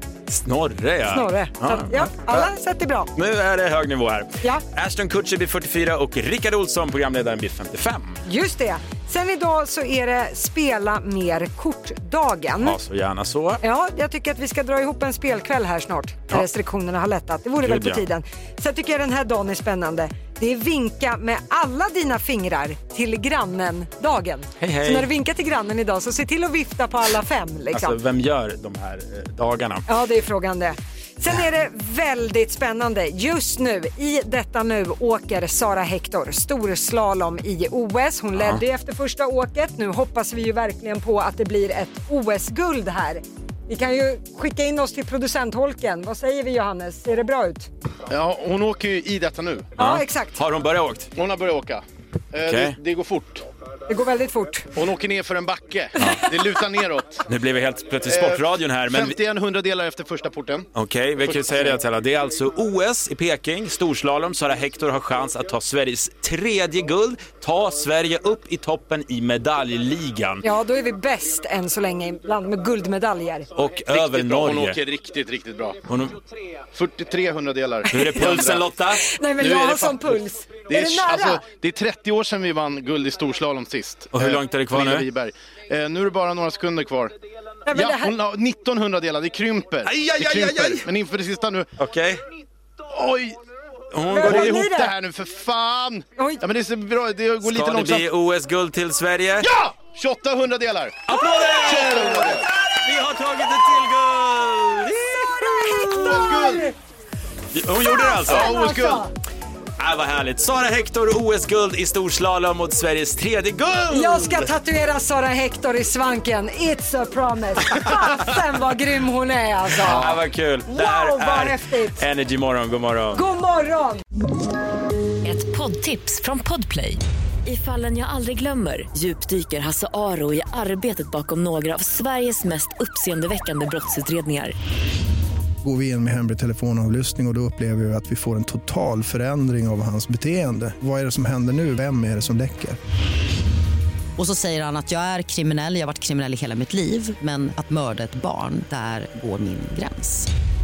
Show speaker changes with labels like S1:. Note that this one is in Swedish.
S1: Snorre, ja.
S2: Snorre. Så
S1: Ja.
S2: att, ja, alla sätt är bra.
S1: Nu är det hög nivå här.
S2: Ja.
S1: Ashton Kutcher blir 44 och Rickard Olsson, programledaren, blir 55.
S2: Just det. Sen idag så är det spela mer kortdagen.
S1: Ja, så gärna så.
S2: Ja, jag tycker att vi ska dra ihop en spelkväll här snart när
S1: Ja.
S2: restriktionerna har lättat. Det vore
S1: Gud,
S2: väl på
S1: ja.
S2: tiden. Sen tycker jag den här dagen är spännande. Det är vinka med alla dina fingrar till grannen-dagen.
S1: Hej, hej.
S2: Så när du vinkar till grannen idag så se till att vifta på alla fem. Liksom.
S1: Alltså, vem gör de här eh, dagarna?
S2: Ja, det är frågan det. Sen är det väldigt spännande. Just nu, i detta nu, åker Sara Hector storslalom i OS. Hon ledde ju efter första åket. Nu hoppas vi ju verkligen på att det blir ett OS-guld här. Vi kan ju skicka in oss till producentholken. Vad säger vi Johannes? Ser det bra ut?
S3: Ja, hon åker ju i detta nu.
S2: Ja, exakt.
S1: Har hon börjat åkt?
S3: Hon har börjat åka. Eh, Det, det går fort.
S2: Det går väldigt fort.
S3: Hon åker ner för en backe. Det lutar neråt.
S1: Nu blev vi helt plötsligt
S3: Eh,
S1: sportradion här. Men vi...
S3: 51 hundradelar efter första porten.
S1: Okej, vi kan ju säga det till alla. Det är alltså OS i Peking, storslalom. Sara Hector har chans att ta Sveriges tredje guld, ta Sverige upp i toppen i medaljligan.
S2: Ja, då är vi bäst än så länge bland med guldmedaljer.
S1: Och över
S3: bra. Hon
S1: Norge.
S3: åker riktigt, riktigt bra.
S1: Hon...
S3: 43 hundradelar.
S1: Nu är det pulsen, Lotta.
S2: Nej, men
S3: Nu
S2: jag
S3: är det
S2: har sån
S3: fan-
S2: puls.
S3: Det är,
S2: är det nära?
S3: alltså, det är 30 år sedan vi vann guld i storslalom sist.
S1: Och hur
S3: Eh,
S1: långt är det kvar
S3: Frida
S1: nu?
S3: Wiberg. Eh, nu är det bara några sekunder kvar.
S2: men
S3: ja,
S2: det här-
S3: hon har 1900 delar, det krymper.
S1: Aj, aj,
S3: det
S1: aj,
S3: krymper.
S1: aj, aj.
S3: Men inför det sista nu.
S1: Okej.
S3: Oj!
S1: Hon
S3: Håll
S1: går
S3: ihop det här nu för fan! Ja, men det är så bra, det går lite
S1: Ska det
S3: långsamt.
S1: bli OS-guld till Sverige?
S3: Ja! 2800 delar!
S1: Applåder! Vi har tagit ett till guld!
S2: Hector!
S1: Hon gjorde det alltså?
S3: Ja, OS-guld.
S1: Ah, vad härligt. Sara Hector, OS-guld i storslalom mot Sveriges tredje guld!
S2: Jag ska tatuera Sara Hector i svanken. It's a promise. Fasen vad grym hon är alltså.
S1: Ah, vad kul.
S2: Wow,
S1: det här
S2: vad
S1: är
S2: häftigt.
S1: Energy morgon. God morgon.
S2: God morgon!
S4: Ett poddtips från Podplay. I fallen jag aldrig glömmer djupdyker Hasse Aro i arbetet bakom några av Sveriges mest uppseendeväckande brottsutredningar.
S5: Går vi in med hemlig telefonavlyssning och, och då upplever vi att vi får en total förändring av hans beteende. Vad är det som händer nu? Vem är det som läcker?
S6: Och så säger han att jag är kriminell, jag har varit kriminell i hela mitt liv men att mörda ett barn, där går min gräns.